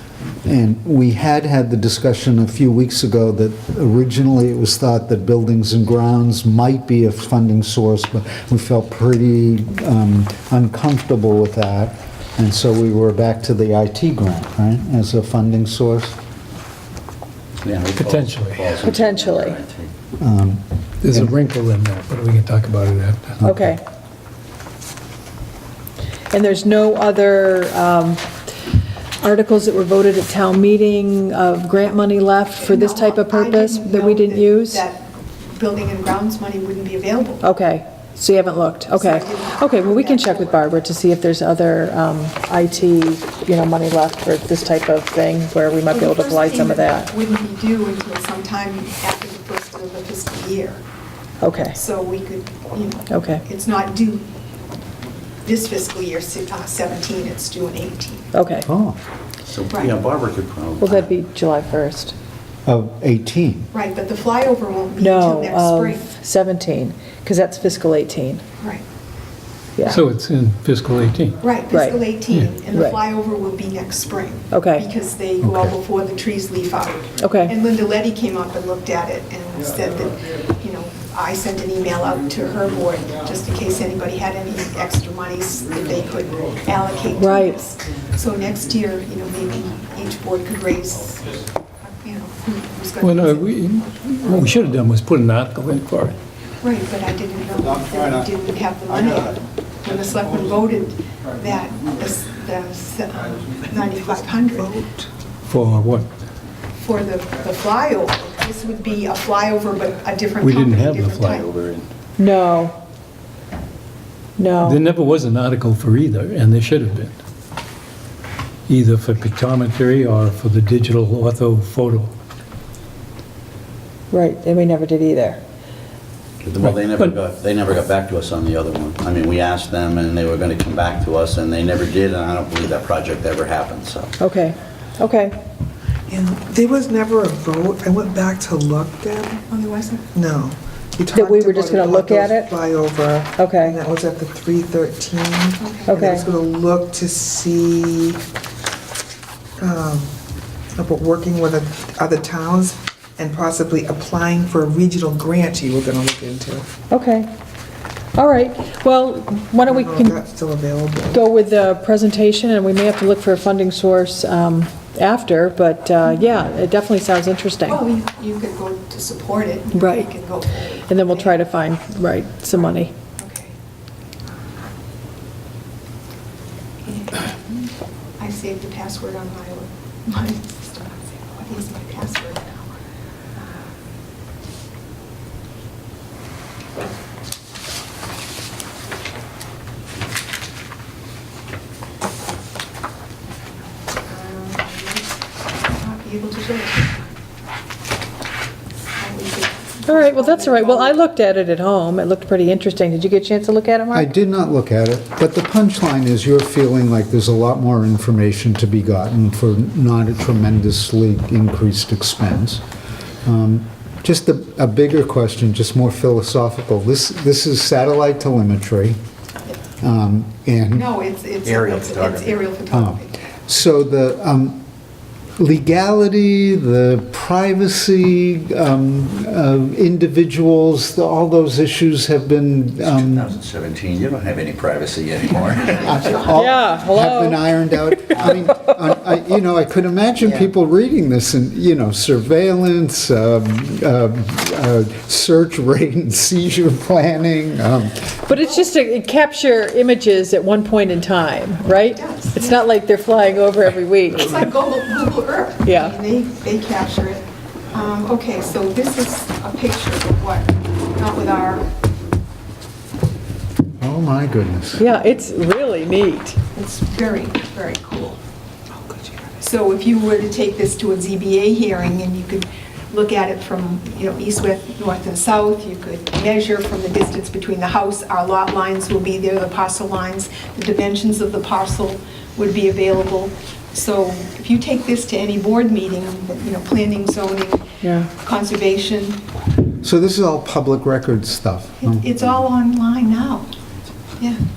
And we had had the discussion a few weeks ago that originally it was thought that buildings and grounds might be a funding source, but we felt pretty um, uncomfortable with that, and so we were back to the IT grant, right, as a funding source? Potentially. Potentially. There's a wrinkle in that, but we can talk about it after. Okay. And there's no other um, articles that were voted at town meeting of grant money left for this type of No, I purpose didn't that we know didn't use? Oh, That building and grounds money wouldn't be available. Okay, so you haven't looked, okay. Okay, well, we can check with Barbara to see if there's other um, IT, you know, money left for this type of thing where we might be able to apply some of that. Well, the first payment Wouldn't be due until sometime after the first of the fiscal year, Okay, so we could, you know. Okay. It's not due this fiscal year, si- uh, 17, it's due in 18. okay. Oh, So, Right. yeah, Barbara could probably. Well, that'd be July 1st. of 18. Right, but the flyover won't be No, until next spring. of 17, because that's fiscal 18, Right, yeah. So it's in fiscal 18. right, Right. fiscal 18, and the Right. flyover will be next spring. Okay. Because they go out Okay. before the trees leaf out. Okay. And Linda Letty came up and looked at it and said that, you know, I sent an email out to her board, just in case anybody had any extra monies that they could allocate to Right. this. So next year, you know, maybe each board could raise, you know, who's Well, going to... no, we, what we should have done was put an article in for it. Right, but I didn't know that we didn't have the money. When the selectmen voted that, the s- the s- um, 9,500 For what? for the the flyover, this would be a flyover, but a different We didn't company, have the different type. Flyover in. No. There No. never was an article for either, and there should have been. Either for pictometry or for the digital ortho photo. Right, and we never did either. Well, they never But- got, they never got back to us on the other one. I mean, we asked them, and they were going to come back to us, and they never did, and I don't believe that project ever happened, so. Okay, okay. And there was never a vote. I went back to look then. Oh, there wasn't? No. That we were just gonna look at it? Flyover. Okay. And that was at the 313. And Okay. I was going to look to see, um, about working with oth- other towns and possibly applying for a regional grant you were going to look into. Okay. All right, well, why don't we I don't know if con- that's still available. go with the presentation, and we may have to look for a funding source um, after, but uh, yeah, it definitely sounds interesting. Well, you- you could go to support it. and Right. We can go forward. And then we'll try to find, right, some money. Okay. I saved the password on my, my stuff. What is my password Uh, now? Um, I might Not be able to do it. I'll leave it. All right, well, that's all right. Well, I looked at it at home. It looked pretty interesting. Did you get a chance to look at it, Mark? I did not look at it, but the punchline is you're feeling like there's a lot more information to be gotten for not a tremendously increased expense. Um, Just a, a bigger question, just more philosophical. This, this is satellite telemetry, um, and... No, it's, it's. Aerial it's- It's photography. aerial photography. Oh. So the um, legality, the privacy, um, of individuals, the- all those issues have been, um, 2017, you don't have any privacy anymore. all- Yeah, hello. have been ironed out. I mean, I- I- you know, I could imagine people reading this and, you know, surveillance, um, um, uh, search, raid, and seizure planning. um, But it's just to capture images at one point in time, right? Yes. It's not like they're flying over every week. It's like Google, Google Earth. I Yeah. mean, They, they capture it. Um, okay, so this is a picture of what, not with our, Oh, my goodness. Yeah, it's really neat. it's very, very cool. So if you were to take this to a ZBA hearing and you could look at it from, you know, east, west, north and south, you could measure from the distance between the house, our lot lines will be there, the parcel lines, the dimensions of the parcel would be available. So if you take this to any board meeting, you know, planning, zoning, Yeah. conservation, So this is all public record stuff. huh? It- It's all online now, yeah.